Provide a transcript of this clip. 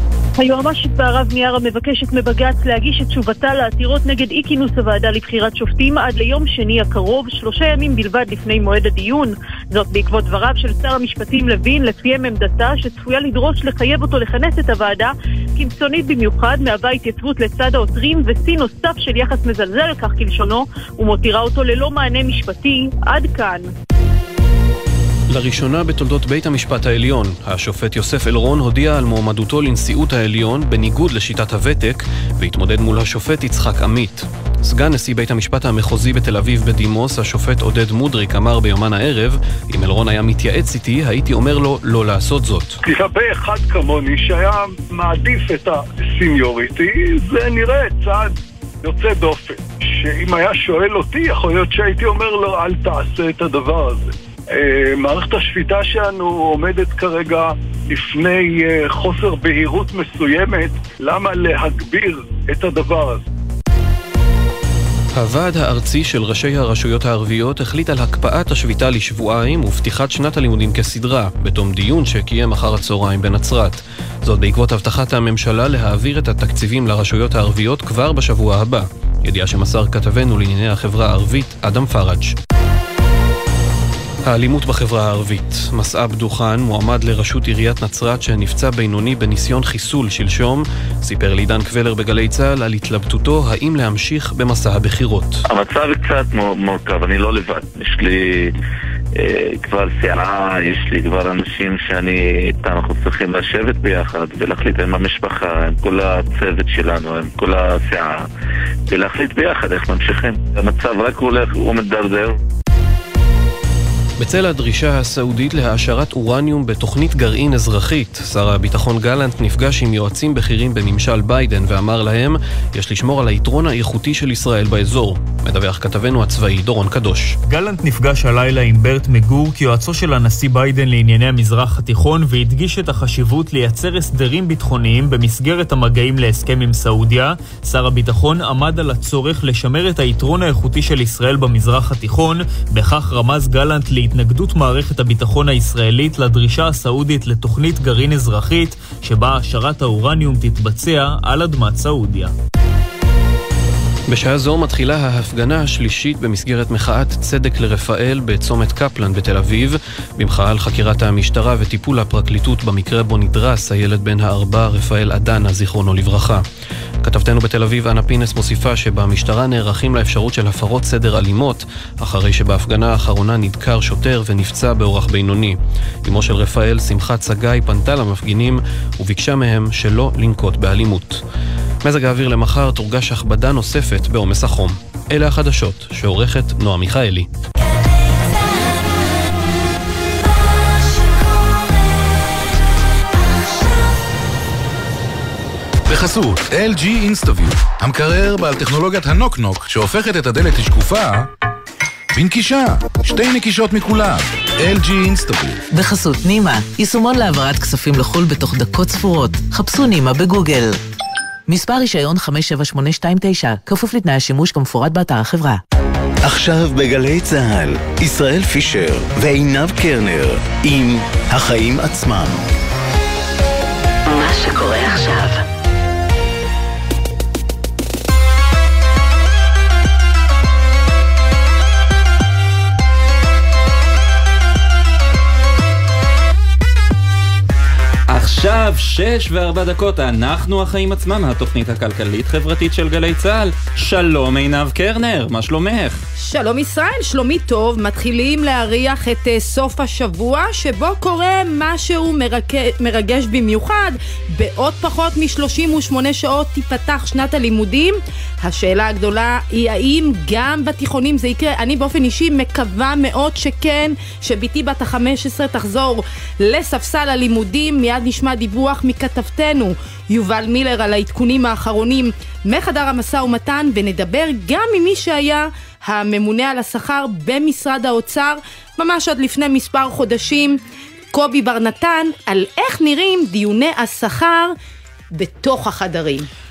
היועמ"שית בהרב מיארה מבקשת מבג"ץ להגיש את תשובתה לעתירות נגד אי כינוס הוועדה לבחירת שופטים עד ליום שני הקרוב, שלושה ימים בלבד לפני מועד הדיון. זאת בעקבות דבריו של שר המשפטים לוין, לפיהם עמדתה שצפויה לדרוש לחייב אותו לכנס את הוועדה, קיצונית במיוחד, מהווה התייצבות לצד העותרים ושיא נוסף של יחס מזלזל, כך כלשונו, ומותירה אותו ללא מענה משפטי. עד כאן. לראשונה בתולדות בית המשפט העליון, השופט יוסף אלרון הודיע על מועמדותו לנשיאות העליון בניגוד לשיטת הוותק, והתמודד מול השופט יצחק עמית. סגן נשיא בית המשפט המחוזי בתל אביב בדימוס, השופט עודד מודריק, אמר ביומן הערב, אם אלרון היה מתייעץ איתי, הייתי אומר לו לא לעשות זאת. לגבי אחד כמוני שהיה מעדיף את הסיניוריטי, זה נראה צעד יוצא דופן. שאם היה שואל אותי, יכול להיות שהייתי אומר לו אל תעשה את הדבר הזה. אה, מערכת השפיטה שלנו עומדת כרגע לפני אה, חוסר בהירות מסוימת, למה להגביר את הדבר הזה? הוועד הארצי של ראשי הרשויות הערביות החליט על הקפאת השביתה לשבועיים ופתיחת שנת הלימודים כסדרה, בתום דיון שקיים אחר הצהריים בנצרת. זאת בעקבות הבטחת הממשלה להעביר את התקציבים לרשויות הערביות כבר בשבוע הבא. ידיעה שמסר כתבנו לענייני החברה הערבית, אדם פראג'. האלימות בחברה הערבית. מסעב דוכן, מועמד לראשות עיריית נצרת שנפצע בינוני בניסיון חיסול שלשום, סיפר לעידן קבלר בגלי צה"ל על התלבטותו האם להמשיך במסע הבחירות. המצב קצת מורכב, אני לא לבד. יש לי אה, כבר סיעה, יש לי כבר אנשים שאני איתם אנחנו צריכים לשבת ביחד ולהחליט עם המשפחה, עם כל הצוות שלנו, עם כל הסיעה, ולהחליט ביחד איך ממשיכים. המצב רק הולך ומתדרדר. בצל הדרישה הסעודית להעשרת אורניום בתוכנית גרעין אזרחית, שר הביטחון גלנט נפגש עם יועצים בכירים בממשל ביידן ואמר להם, יש לשמור על היתרון האיכותי של ישראל באזור. מדווח כתבנו הצבאי דורון קדוש. גלנט נפגש הלילה עם ברט מגור כיועצו של הנשיא ביידן לענייני המזרח התיכון והדגיש את החשיבות לייצר הסדרים ביטחוניים במסגרת המגעים להסכם עם סעודיה. שר הביטחון עמד על הצורך לשמר את היתרון האיכותי של ישראל במזרח התיכון, בכך רמז גלנט התנגדות מערכת הביטחון הישראלית לדרישה הסעודית לתוכנית גרעין אזרחית שבה העשרת האורניום תתבצע על אדמת סעודיה. בשעה זו מתחילה ההפגנה השלישית במסגרת מחאת צדק לרפאל בצומת קפלן בתל אביב, במחאה על חקירת המשטרה וטיפול הפרקליטות במקרה בו נדרס הילד בן הארבע רפאל אדנה, זיכרונו לברכה. כתבתנו בתל אביב, אנה פינס, מוסיפה שבמשטרה נערכים לאפשרות של הפרות סדר אלימות, אחרי שבהפגנה האחרונה נדקר שוטר ונפצע באורח בינוני. אמו של רפאל, שמחת סגאי, פנתה למפגינים וביקשה מהם שלא לנקוט באלימות. מזג האוויר למחר תורגש הכבדה נוספת בעומס החום. אלה החדשות שעורכת נועה מיכאלי. בחסות LG InstaView, המקרר בעל טכנולוגיית הנוק-נוק שהופכת את הדלת לשקופה בנקישה, שתי נקישות מכולם, LG InstaView. בחסות נימה, יישומון להעברת כספים לחו"ל בתוך דקות ספורות. חפשו נימה בגוגל. מספר רישיון 57829, כפוף לתנאי השימוש כמפורט באתר החברה. עכשיו בגלי צה"ל, ישראל פישר ועינב קרנר עם החיים עצמם. מה שקורה עכשיו עכשיו שש וארבע דקות, אנחנו החיים עצמם, התוכנית הכלכלית-חברתית של גלי צה"ל. שלום עינב קרנר, מה שלומך? שלום ישראל, שלומי טוב. מתחילים להריח את uh, סוף השבוע, שבו קורה משהו מרק... מרגש במיוחד. בעוד פחות מ-38 שעות תיפתח שנת הלימודים. השאלה הגדולה היא האם גם בתיכונים זה יקרה. אני באופן אישי מקווה מאוד שכן, שבתי בת ה-15 תחזור לספסל הלימודים. מיד נשמע דיווח מכתבתנו יובל מילר על העדכונים האחרונים מחדר המשא ומתן, ונדבר גם עם מי שהיה הממונה על השכר במשרד האוצר ממש עד לפני מספר חודשים. קובי בר נתן על איך נראים דיוני השכר בתוך החדרים.